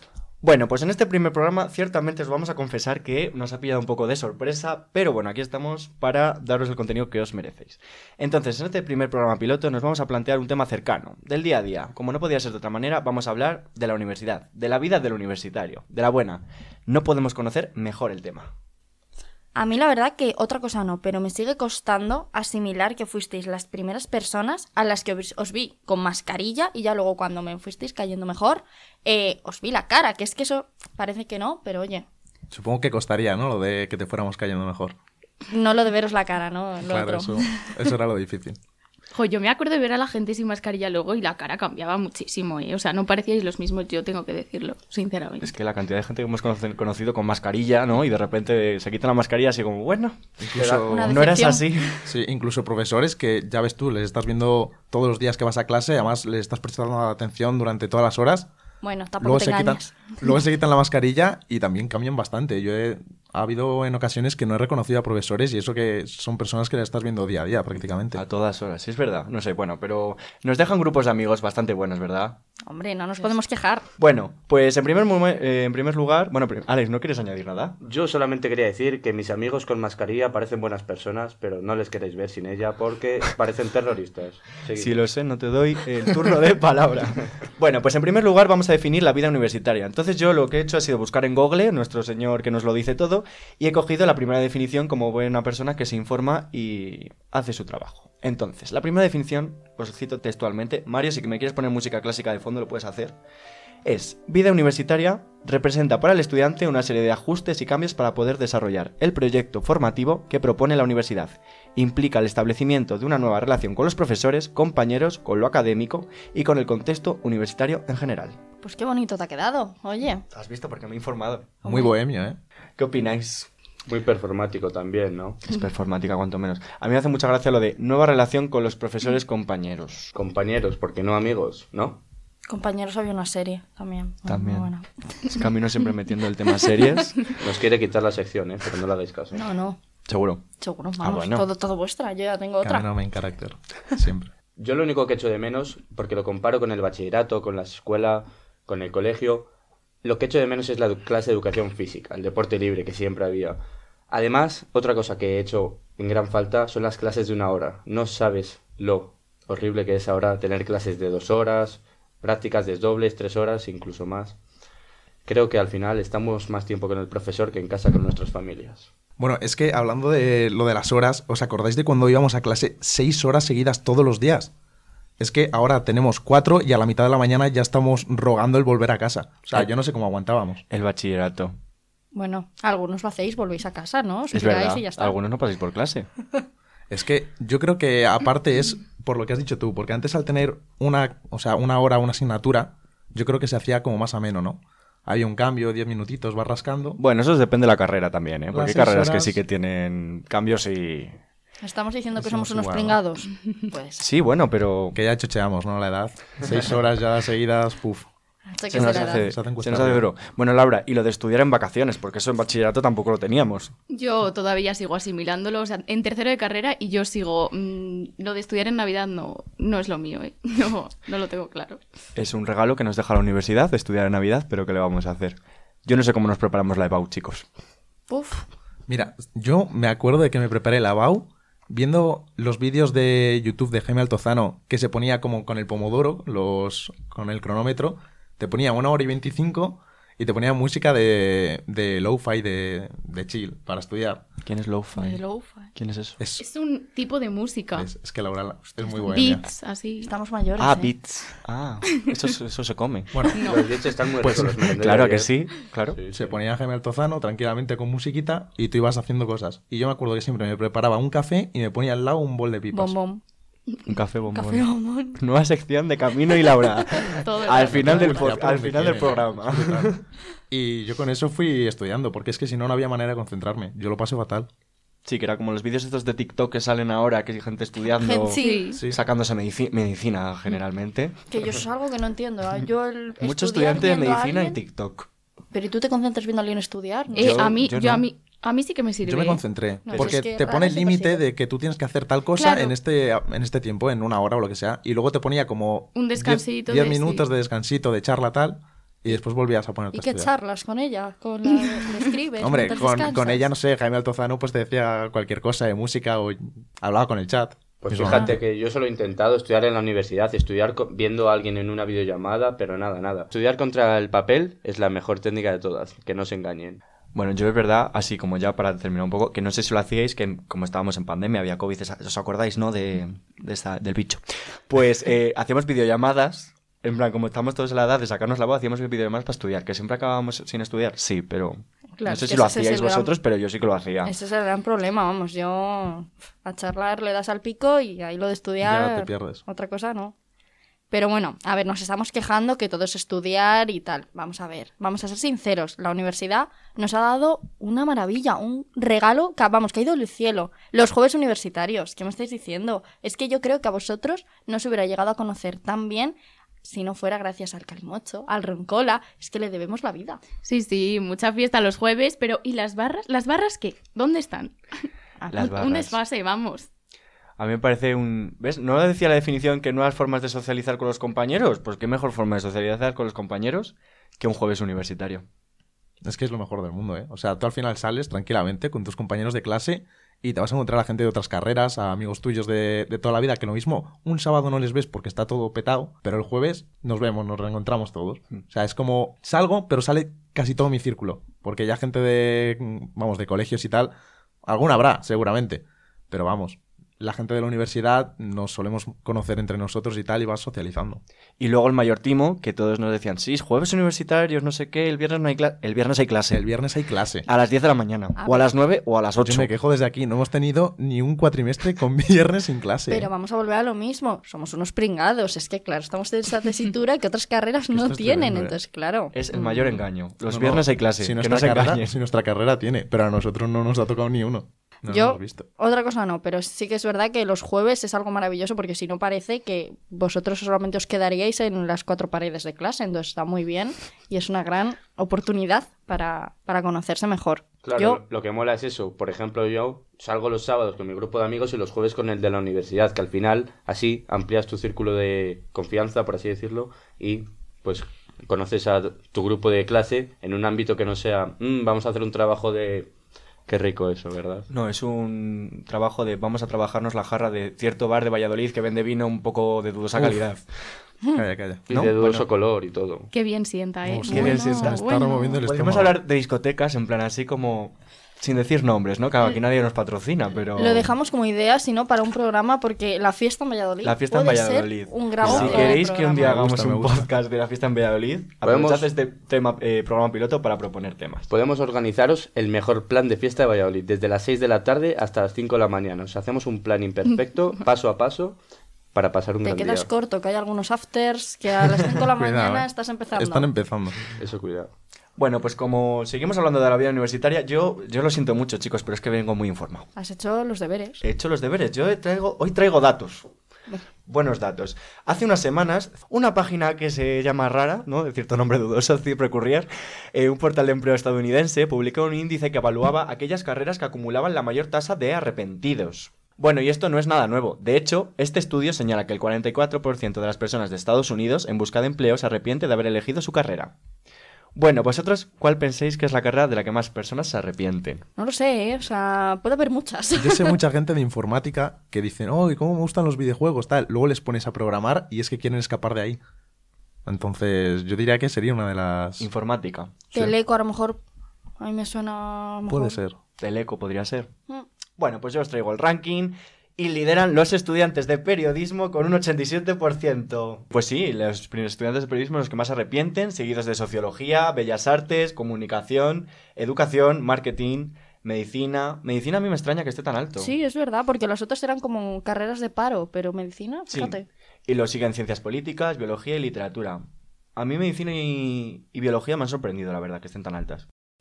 Bueno, pues en este primer programa ciertamente os vamos a confesar que nos ha pillado un poco de sorpresa, pero bueno, aquí estamos para daros el contenido que os merecéis. Entonces, en este primer programa piloto nos vamos a plantear un tema cercano, del día a día. Como no podía ser de otra manera, vamos a hablar de la universidad, de la vida del universitario, de la buena. No podemos conocer mejor el tema. A mí la verdad que otra cosa no, pero me sigue costando asimilar que fuisteis las primeras personas a las que os, os vi con mascarilla y ya luego cuando me fuisteis cayendo mejor, eh, os vi la cara, que es que eso parece que no, pero oye, Supongo que costaría, ¿no? Lo de que te fuéramos cayendo mejor. no lo de veros la cara, ¿no? Lo otro. claro, eso, eso era lo difícil. Jo, yo me acuerdo de ver a la gente sin mascarilla luego y la cara cambiaba muchísimo, ¿eh? O sea, no parecíais los mismos, yo tengo que decirlo, sinceramente. Es que la cantidad de gente que hemos conoce- conocido con mascarilla, ¿no? Y de repente se quita la mascarilla así como, bueno, Incluso, Una no eras así. decepción. sí, incluso profesores que ya ves tú, les estás viendo todos los días que vas a clase, además les estás prestando atención durante todas las horas. Bueno, tampoco Luego te se, quitan, engañes. luego se quitan la mascarilla y también cambian bastante. Yo he- ha habido en ocasiones que no he reconocido a profesores y eso que son personas que las estás viendo día a día prácticamente. A todas horas, sí, es verdad. No sé, bueno, pero nos dejan grupos de amigos bastante buenos, ¿verdad? Hombre, no nos podemos quejar. Bueno, pues en primer, momen- eh, en primer lugar, bueno, pri- Alex, ¿no quieres añadir nada? Yo solamente quería decir que mis amigos con mascarilla parecen buenas personas, pero no les queréis ver sin ella porque parecen terroristas. Seguid. Si lo sé, no te doy el turno de palabra. Bueno, pues en primer lugar vamos a definir la vida universitaria. Entonces yo lo que he hecho ha sido buscar en Google, nuestro señor que nos lo dice todo, y he cogido la primera definición como buena persona que se informa y hace su trabajo. Entonces, la primera definición, os cito textualmente, Mario, si me quieres poner música clásica de fondo lo puedes hacer, es vida universitaria representa para el estudiante una serie de ajustes y cambios para poder desarrollar el proyecto formativo que propone la universidad. Implica el establecimiento de una nueva relación con los profesores, compañeros, con lo académico y con el contexto universitario en general. Pues qué bonito te ha quedado, oye. ¿Has visto? Porque me he informado. Muy bohemio, ¿eh? ¿Qué opináis? Muy performático también, ¿no? Es performática, cuanto menos. A mí me hace mucha gracia lo de nueva relación con los profesores compañeros. Compañeros, porque no amigos, ¿no? Compañeros, había una serie también. muy También. buena. Es que a mí no siempre metiendo el tema series. Nos quiere quitar la sección, ¿eh? Pero no le hagáis caso. No, no, Seguro. seguro. Vamos, Ah, bueno. todo, todo vuestra. Yo ya tengo otra. Cameraman carácter, siempre. Yo lo único que echo de menos, porque lo comparo con el bachillerato, con la escuela, con el colegio, lo que echo de menos es la edu- clase de educación física, el deporte libre que siempre había. Además, otra cosa que he hecho en gran falta son las clases de una hora. No sabes lo horrible que es ahora tener clases de dos horas, prácticas de dobles, tres horas, incluso más. Creo que al final estamos más tiempo con el profesor que en casa con nuestras familias. Bueno, es que hablando de lo de las horas, ¿os acordáis de cuando íbamos a clase seis horas seguidas todos los días? Es que ahora tenemos cuatro y a la mitad de la mañana ya estamos rogando el volver a casa. O sea, yo no sé cómo aguantábamos. El bachillerato. Bueno, algunos lo hacéis, volvéis a casa, ¿no? Os Es tiráis verdad. y ya está. Algunos no pasáis por clase. Es que yo creo que aparte es por lo que has dicho tú, porque antes al tener una, o sea, una hora, una asignatura, yo creo que se hacía como más ameno, ¿no? Había un cambio, diez minutitos, vas rascando. Bueno, eso depende de la carrera también, ¿eh? Porque Las hay seis carreras que horas- sí que tienen cambios y... Estamos diciendo que Somos somos unos igual. pringados. Pues, Sí, bueno, pero... Que ya chocheamos, ¿no? La edad. Seis horas ya seguidas, puf. hasta que Se se nos, le da. hace, Se hacen se cuesta nos hace arriba. duro. Bueno, Laura, y lo de estudiar en vacaciones, porque eso en bachillerato tampoco lo teníamos. Yo todavía sigo asimilándolo, o sea, en tercero de carrera y yo sigo, mm, lo de estudiar en Navidad no, no es lo mío, ¿eh? No, no lo tengo claro. Es un regalo que nos deja la universidad, estudiar en Navidad, pero ¿qué le vamos a hacer? Yo no sé cómo nos preparamos la EBAU, chicos. Puf. Mira, yo me acuerdo de que me preparé la BAU viendo los vídeos de YouTube de Jaime Altozano que se ponía como con el pomodoro, los, con el cronómetro, te ponía una hora y 25 y te ponía música de, de lo-fi, de, de chill, para estudiar. ¿Quién es De Lo-Fi? lo-fi. ¿Quién es eso? Es, Es un tipo de música. es, es que Laura es muy buena. Beats, así. Estamos mayores. Ah, ¿eh? Beats. Ah, eso, se- eso se come. Bueno, Los dichos están muy Pues, ricos, los merenderos Claro de que sí, ayer. claro. Sí, se sí. ponía Jaime Altozano tranquilamente con musiquita y tú ibas haciendo cosas. Y yo me acuerdo que siempre me preparaba un café y me ponía al lado un bol de pipas. pues, Bom, bom. Un café bombón. Café bombón. Nueva sección de Camino y Laura. Todo el al rato, final todo del, el po- rato. al final del programa. Y yo con eso fui estudiando, porque es que si no, no había manera de concentrarme. Yo lo pasé fatal. Sí, que era como los vídeos estos de TikTok que salen ahora, que hay gente estudiando, Sí. Sí. sacándose medici- medicina generalmente. Que yo eso es algo que no entiendo. ¿eh? Yo el Mucho estudiar estudiante de viendo a medicina en alguien- TikTok. Pero ¿y tú te concentras viendo a alguien estudiar? No. Eh, Yo- a mí, yo yo, no. a mí, a mí sí que me sirve. Yo me ¿eh? concentré, No, porque es que te raro pone se el límite consigue. de que tú tienes que hacer tal cosa Claro. en, este, en este tiempo, en una hora o lo que sea, y luego te ponía como Un descansito 10 de- minutos sí. de descansito, de charla tal, y después volvías a ponerte pues ¿Y a qué estudiar. charlas con ella? ¿Con la le escribes? Hombre, mientras con, descansas? con ella, no sé, Jaime Altozano pues te decía cualquier cosa de música o hablaba con el chat. Pues Eso. fíjate que yo solo he intentado estudiar en la universidad, estudiar co- viendo a alguien en una videollamada, pero nada, nada. Estudiar contra el papel es la mejor técnica de todas, que no se engañen. Bueno, yo es verdad, así como ya para terminar un poco, que no sé si lo hacíais, que como estábamos en pandemia, había COVID, esa- ¿os acordáis, no? De, de esa- del bicho. Pues eh, hacíamos videollamadas, en plan, como estamos todos en la edad de sacarnos la voz, hacíamos videollamadas para estudiar, que siempre acabábamos sin estudiar. Sí, pero Claro, no sé es si que lo ese es hacíais el gran- vosotros, pero yo sí que lo hacía. Ese es el gran problema, vamos. Yo a charlar le das al pico y ahí lo de estudiar. Ya te pierdes. Otra cosa no. Pero bueno, a ver, nos estamos quejando que todo es estudiar y tal. Vamos a ver, vamos a ser sinceros. La universidad nos ha dado una maravilla, un regalo que, vamos, caído del cielo. Los jueves universitarios, ¿qué me estáis diciendo? Es que yo creo que a vosotros no se hubiera llegado a conocer tan bien si no fuera gracias al calimocho, al roncola, es que le debemos la vida. Sí, sí, mucha fiesta los jueves, pero ¿y las barras? ¿Las barras qué? ¿Dónde están? Las un, un barras. desfase, vamos. A mí me parece un... ¿Ves? ¿No decía la definición que nuevas formas de socializar con los compañeros? Pues qué mejor forma de socializar con los compañeros que un jueves universitario. Es que es lo mejor del mundo, ¿eh? O sea, tú al final sales tranquilamente con tus compañeros de clase y te vas a encontrar a gente de otras carreras, a amigos tuyos de, de toda la vida, que lo mismo, un sábado no les ves porque está todo petado, pero el jueves nos vemos, nos reencontramos todos. O sea, es como salgo, pero sale casi todo mi círculo, porque ya gente de, mm, vamos, de colegios y tal, alguna habrá, seguramente, pero vamos. La gente de la universidad nos solemos conocer entre nosotros y tal y vas socializando. Y luego el mayor timo, que todos nos decían, sí, jueves universitarios, no sé qué, el viernes no hay clase. El viernes hay clase. El viernes hay clase. A las 10 de la mañana. Ah, o a las 9 o a las 8. Yo me quejo desde aquí, no hemos tenido ni un cuatrimestre con viernes sin clase. Pero vamos a volver a lo mismo, somos unos pringados, es que claro, estamos en esa tesitura que otras carreras Que no esto es tienen, tremendo, ¿eh? entonces claro. Es el mayor engaño. Los No, no, viernes hay clase. Si que nuestra, no se carrera, engañen. si nuestra carrera tiene, pero a nosotros no nos ha tocado ni uno. No lo Yo- hemos visto. Otra cosa no, pero sí que es verdad que los jueves es algo maravilloso porque si no parece que vosotros solamente os quedaríais en las cuatro paredes de clase, entonces está muy bien y es una gran oportunidad para, para conocerse mejor. Claro, Yo, lo que mola es eso. Por ejemplo, yo salgo los sábados con mi grupo de amigos y los jueves con el de la universidad, que al final así amplías tu círculo de confianza, por así decirlo, y pues conoces a tu grupo de clase en un ámbito que no sea, "Mm, vamos a hacer un trabajo de... Qué rico eso, ¿verdad? No, es un trabajo de vamos a trabajarnos la jarra de cierto bar de Valladolid que vende vino un poco de dudosa Uf. calidad. Calla, calla. Y ¿No? de dudoso color y todo. Qué bien sienta, ¿eh? Vamos, qué bien sienta. Está removiendo el Podríamos estómago. hablar de discotecas en plan así como sin decir nombres, ¿no? Que aquí nadie nos patrocina, pero Lo dejamos como idea, si no, para un programa, porque la fiesta en Valladolid. la fiesta en puede ser Valladolid. un gran si programa. queréis que un día Me gusta, hagamos me un gusta. podcast de la fiesta en Valladolid, Podemos- aprovechad este tema, eh, programa piloto para proponer temas. Pues Podemos organizaros el mejor plan de fiesta de Valladolid, desde las 6 de la tarde hasta las 5 de la mañana. Os hacemos un plan imperfecto, paso a paso, para pasar un Te gran día. quedas corto, que hay algunos afters, que a las 5 de la Cuidado, mañana eh. estás empezando. Están empezando. Eso, cuidado. Bueno, pues como seguimos hablando de la vida universitaria, yo, yo lo siento mucho, chicos, pero es que vengo muy informado. Has hecho los deberes. He hecho los deberes. Yo traigo, hoy traigo datos. Buenos datos. Hace unas semanas, una página que se llama Rara, ¿no? de cierto nombre dudoso, siempre ocurría, eh, un portal de empleo estadounidense, publicó un índice que evaluaba aquellas carreras que acumulaban la mayor tasa de arrepentidos. Bueno, y esto no es nada nuevo. De hecho, este estudio señala que el 44% de las personas de Estados Unidos en busca de empleo se arrepiente de haber elegido su carrera. Bueno, vosotros, ¿cuál pensáis que es la carrera de la que más personas se arrepienten? No lo sé, ¿eh? o sea, puede haber muchas. Yo sé mucha gente de informática que dicen, oh, ¿y cómo me gustan los videojuegos? Tal. Luego les pones a programar y es que quieren escapar de ahí. Entonces, yo diría que sería una de las. Informática. Teleco, a lo mejor. A mí me suena. a lo Puede mejor. ser. Teleco podría ser. Mm. Bueno, pues yo os traigo el ranking y lideran los estudiantes de periodismo con un 87%. Pues sí, los primeros estudiantes de periodismo los que más se arrepienten, seguidos de sociología, bellas artes, comunicación, educación, marketing, medicina. Medicina a mí me extraña que esté tan alto. Sí, es verdad, porque los otros eran como carreras de paro, pero medicina, Sí. fíjate. Y lo siguen ciencias políticas, biología y literatura. A mí medicina y, y biología me han sorprendido, la verdad, que estén tan altas.